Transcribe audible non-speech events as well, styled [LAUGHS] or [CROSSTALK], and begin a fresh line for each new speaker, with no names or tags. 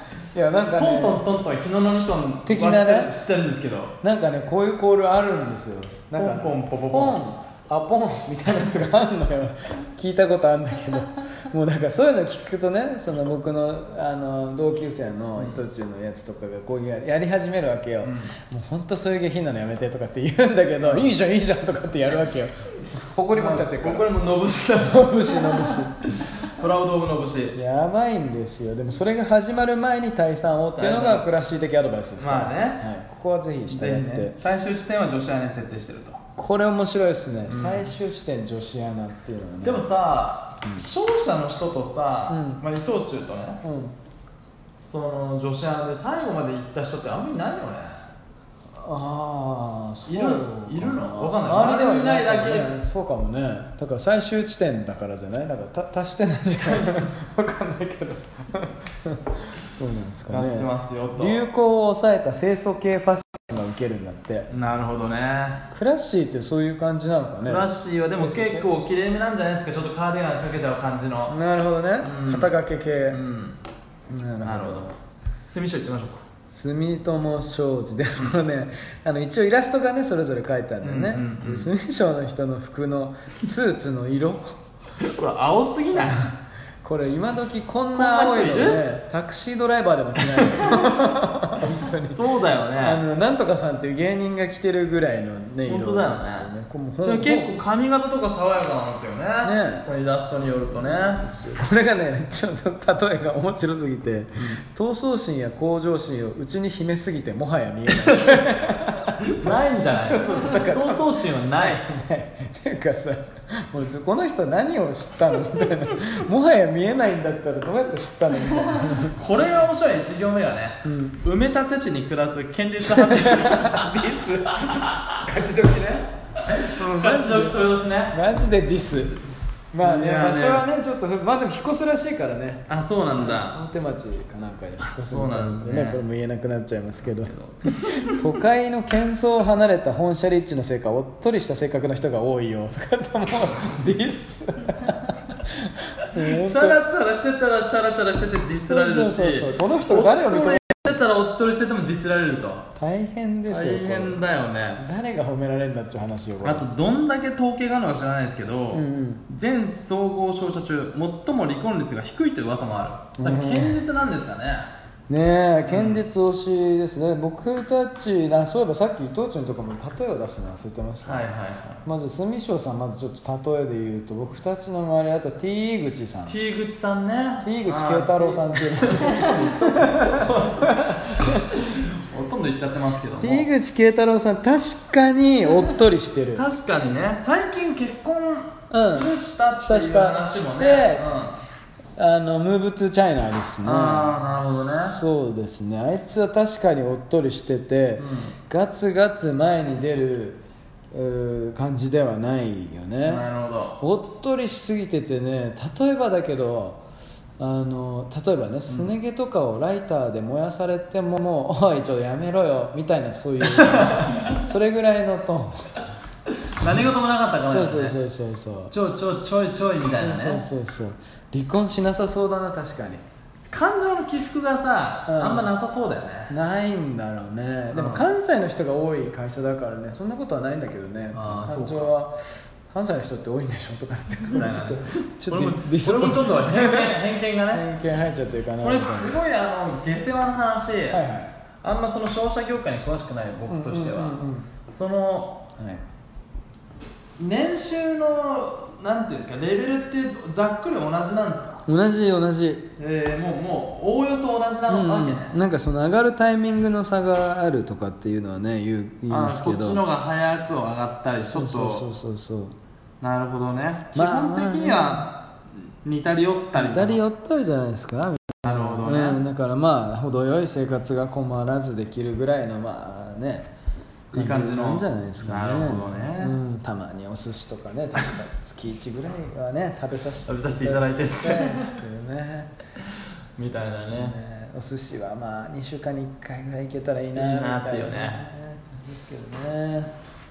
いや [LAUGHS] なんか
トン
ね
トントンと日野の2トンは知って
的
る
なね
知ってるんですけど
なんかねこういうコールあるんですよなんか
ポンポンポポポン
[LAUGHS] ポンあポンみたいなやつがあんのよ聞いたことあんだけど [LAUGHS] もうなんかそういうの聞くとねその僕のあの同級生の途中のやつとかがこうややり始めるわけよ、もう本当そういう下品なのやめてとかって言うんだけ [LAUGHS] ど、いいじゃんいいじゃんとかってやるわけよ [LAUGHS] 誇り持っちゃってるか
[LAUGHS] これ
ら
ものぶしだ
のぶしのぶし
プラウド・オブ・のぶし
[LAUGHS] やばいんですよでもそれが始まる前に退散をっていうの
退散
がクラシー的アドバイスですから、
まあね
はい、ここはぜひ従って、
ね最終地点は女子アナに設定してると
これ面白いですね、最終視点女子アナっていうのがね
でもさ勝者の人とさ、
うん
まあ、伊藤忠とね
うん
その女子アナで最後まで行った人ってあんまりいないよね
ああそう
いるいるのわかんない
周りではいない
周りにいないだ
けそうかもねだから最終地点だからじゃないだからた足してないんじゃない
[LAUGHS]
わかんないけど [LAUGHS] そうなんですか
なって
ね
ますよと
流行を抑えた清楚系ファッションが受けるんだって
なるほどね
クラッシーってそういう感じなのかね
フラッシーはでも結構きれいめなんじゃないですかちょっとカーディガンかけちゃう感じの
なるほどね、
うん
肩掛け系、
うん
な
な
る
る
ほ
ほ
ど
ど住所行ってみましょうか
住友商事でこのね [LAUGHS] あの一応イラストがねそれぞれ書いてあるんだよね、
うんうんうん
で住商の人の服のスーツの色
これ青すぎない
これ今時こんな青いの
こんな人い
ねタクシードライバーでも着な
[LAUGHS]
いよ本当に
そうだ
あ
よね
のなんとかさんっていう芸人が着てるぐらいのね色
本当だよね
これもう
で
ほん
も結構髪型とか爽やかなんですよね
ね
これイラストによるとね
これがねちょっと例えが面白すぎて、闘争心や向上心をうちに秘めすぎてもはや見えな
な
い
いんじゃない闘争心はない
ねなんかさもうこの人何を知ったのみたいなもはや見えないんだったらどうやって知ったのみたいな
これが面白い1行目はね、埋め立て地に暮らす県立発信者ディス勝ち時ね勝ち時とよろしね
マジでディスまあね
いやね
場所はねちょっとまあでも引っ越すらしいからね
あそうなんだ
大手町かなんかに引っ越すみたい
そうなんですね
これも言えなくなっちゃいますけど都会の喧騒を離れた本社立地のせいかおっとりした性格の人が多いよとかってもうディス
[LAUGHS] チャラチャラしてたらチャラチャラしててディスられるし
そうそうそうこの人誰を認め
おっとりしてたらおっとりしててもディスられると
大変ですよ
大
これ
変だよね
誰が褒められるんだっていう話よこれ
あとどんだけ統計があるのか知らないですけど、
うんうん
全総合商社中最も離婚率が低いという噂もあるだから堅実なんですかね、
ねえ堅実推しですね、僕たちあそういえばさっき伊藤忠のとこも例えを出すの忘れてました、
はいはいはい
まず住庄さんまずちょっと例えで言うと僕たちの周りだと T 口さん T
T 口さんね
口清太郎さんって
[LAUGHS]
いう
あーほとんど言っちゃってますけども
T 口清太郎さん確かにおっとりしてる
確かにね最近結婚
うん
するしたっていう話も
し
ね、
て
うん
あのムーブ・トゥ・チャイナですね
ああなるほどね
そうですねあいつは確かにおっとりしてて、
うん
ガツガツ前に出るうー感じではないよね
なるほど
おっとりしすぎててね例えばだけどあの例えばねすね毛とかをライターで燃やされても、もう [LAUGHS] おいちょっとやめろよみたいなそ
[LAUGHS]
ういうそれぐらいのト
何事もなかったか
ーン
ら
そう
ね
そうそうそうそ
ち
う
ょいちょいちょいちょいみたいなね
そうそうそう離婚しなさそうだな確かに
感情の起伏がさ、
うん
あんまなさそうだよね
ないんだろうねでも
うん
関西の人が多い会社だからねそんなことはないんだけどね
あー
感情は関西の人って多いんでしょとかって
みたいな
ちょっとちょ
こ
っ
れ
と
も
ディス
これもちょっと偏見偏見がね
偏見入っちゃってるかな
これすごいあの下世話の話、
はいはい
あんまその商社業界に詳しくない僕としては、
うんうんうん
その
はい
年収のなんていうんですかレベルってざっくり同じなんですか
同じ同じ
えー、もうもうおおよそ同じな
う
の
ん
わ
う
けね、
んなんかその上がるタイミングの差があるとかっていうのはね言う言いま
あ
すけ
こ
ど
っちのが早く上がったりちょっと
そうそうそうそう
なるほどね、
まあ
基本的には似たり寄ったり
当たり寄ったりじゃないですか
なるほどね、
うん、だからまあ程よい生活が困らずできるぐらいのまあね
いい感じの
なんじゃないですかね
なるほどね
うん、たまにお寿司とかね確か月1ぐらいはね食べさせて
食べさせていただいて
いただきたいですよね
[LAUGHS] みたいなね
ねお寿司はまあ2週間に1回ぐらい行けたらいいない
い
みたい
な
な
っていうね
ですけどね